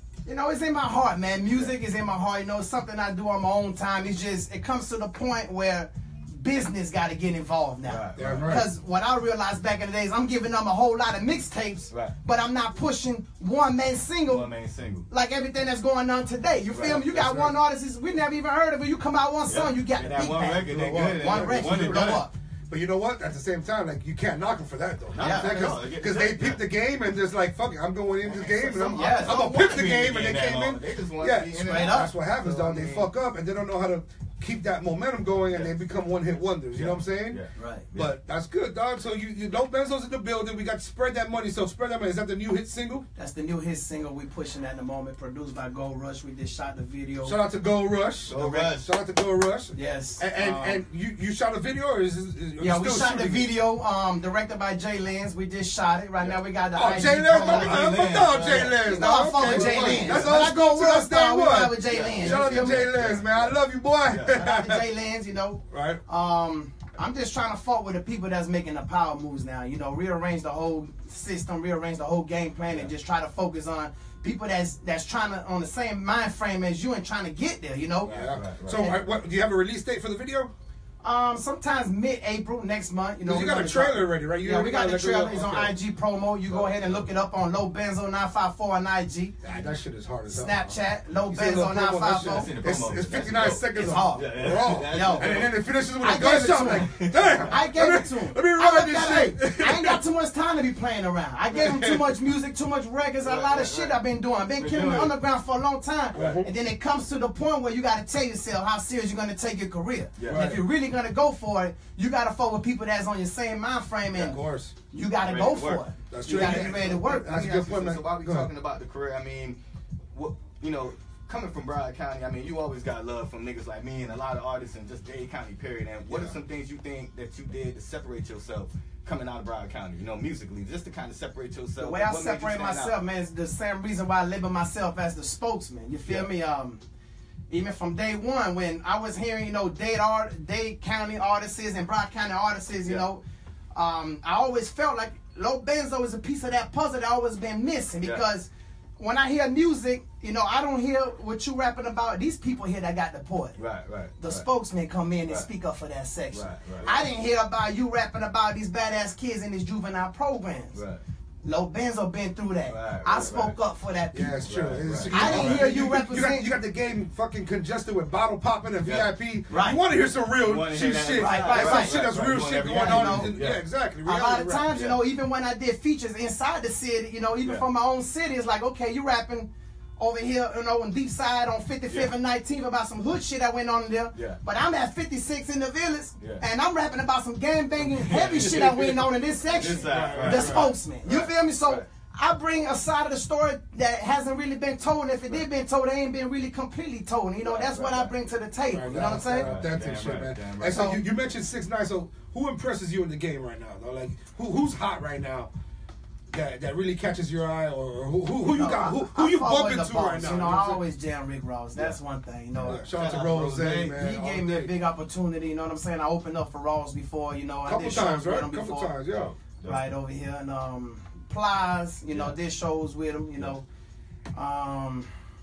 you know, it's in my heart, man. Music is in my heart. You know, it's something I do on my own time. It's just it comes to the point where business got to get involved now. Right, Damn right. Because what I realized back in the days, I'm giving them a whole lot of mixtapes, Right. but I'm not pushing one man single One main single. like everything that's going on today. You feel me? You got that's one artist we never even heard of it. You come out one song, you got Yeah, that one bang. record, they One- good. One record, one you blow up. But you know what? At the same time, like you can't knock them for that though. Yeah. Because they peeped the game and just like fuck it, I'm going into the game and I'm, Yes. I'm gonna pick the game and they came in. They just want Yeah, to be in straight and up. That's what happens, So, dog. I They fuck up and they don't know how to keep that momentum going and Yeah. they become one hit wonders. You know what I'm saying? Yeah. Right. But that's good, dog. So you, you know Benzo's in the building. We got to spread that money. So spread that money. Is that the new hit single? That's the new hit single we pushing at the moment, produced by Gold Rush. We just shot the video. Shout out to Gold Rush. Gold Rush. Shout out to Gold Rush. yes. And and, um, and you, you shot a video or is, is, is yeah, you we shot the shooting it? video, um, directed by Jay Lens. We just shot it. Right now we got the Oh, IG Jay Lens, my, my, my dog Jay Lens. No, I dog. fuck with Jay well, Lens. That's When old I go school to real us style, day one. with Jay Lens. Shout out to Jay me? Lens, man. I love you, boy. Shout out to Jay Lens, you know. right. Um, I'm just trying to fuck with the people that's making the power moves now. You know, rearrange the whole system, rearrange the whole game plan, and just try to focus on people that's that's trying to on the same mind frame as you and trying to get there. You know, Yeah. right, right. So, uh, what, do you have a release date for the video? Um, sometimes mid-April next month. You know, 'Cause you got a trailer drop- already, right? You yeah, we got got the like a trailer. little- It's on okay. IG promo. You go ahead and look it up on Low Benzo 954 on IG, Nah, that shit is hard as hell. Snapchat, Low You see the Benzo little promo, that shit- 954. It's, promo. it's That's 59 seconds It's hard. Yeah, yeah. raw. Yo. dope. And then it finishes with I a gave it to gunshot. him. Like, damn. I gave let me, it to him. Let me I ride this shit. it. I ain't got too much time to be playing around. I gave him too much music, too much records, a lot of shit. I've been doing. I've been Been killing the underground for a long time. And then it comes to the point where you got to tell yourself how serious you're going to take your career. Yeah. And Right. if you're really going to go for it, you got to fuck with people that's on your same mind frame Of and course. you got to go for work. it. That's you true. got to be ready to work. That's a Yeah, good point, man. So while we Go ahead. talking about the career, I mean, what you know, coming from Broward County, I mean, you always got love from niggas like me and a lot of artists in just Dade County, period. And what Yeah. are some things you think that you did to separate yourself coming out of Broward County? You know, musically, just to kind of separate yourself. The way I What made you separate stand out? myself, man, is the same reason why I label myself as the spokesman. You feel Yeah. me? Um, even from day one, when I was hearing, you know, Dade art, Dade County artists and Broward County artists, you Yeah. know, um, I always felt like Low Benzo is a piece of that puzzle that always been missing Yeah. because when I hear music, you know, I don't hear what you rapping about. These people here that got the poet. Right, right. The right. spokesman come in and Right. speak up for that section. Right, right. I didn't hear about you rapping about these badass kids in these juvenile programs. Right. Low Benzo been through that. Right, I right, spoke right. up for that. Yeah, people. it's true. Right, It's- right. I didn't hear you got, represent- you got the game fucking congested with bottle popping and Yeah. VIP. Right. You want to hear some real You shit, hear that- shit. Right, right, some right. shit that's Right, real right. shit going wanna on. know- Yeah. Yeah, exactly. A lot of rap. times, you know, even when I did features inside the city, you know, even Yeah. from my own city, it's like, okay, you rapping over here, you know, in Deep Side on 55th Yeah. and 19th about some hood shit that went on there. Yeah. But I'm at 56 in the village, Yeah. and I'm rapping about some gang banging heavy shit that went on in this section. This side, right, the right. spokesman. You feel me? So right. I bring a side of the story that hasn't really been told. And if it did been told, it ain't been really completely told. You know, Right, that's right, what I bring to the table. Right, you know what I'm saying? right. Authentic Damn shit, right, man. damn And so you, you mentioned six nine. So who impresses you in the game right now? Though? Like who who's hot right now? That, that really catches your eye, or who who, who you know, got? Who, who you fuck bump with into right now? You know, I always jam Rick Ross. That's one thing. You know, Yeah, shout out to Ross, man. he gave me a big opportunity. You know what I'm saying? I opened up for Ross before. You know, I couple did times, shows right? with him Couple before. times, yeah. right over here and um Plies, you know, Yeah. did shows with him, you know. Um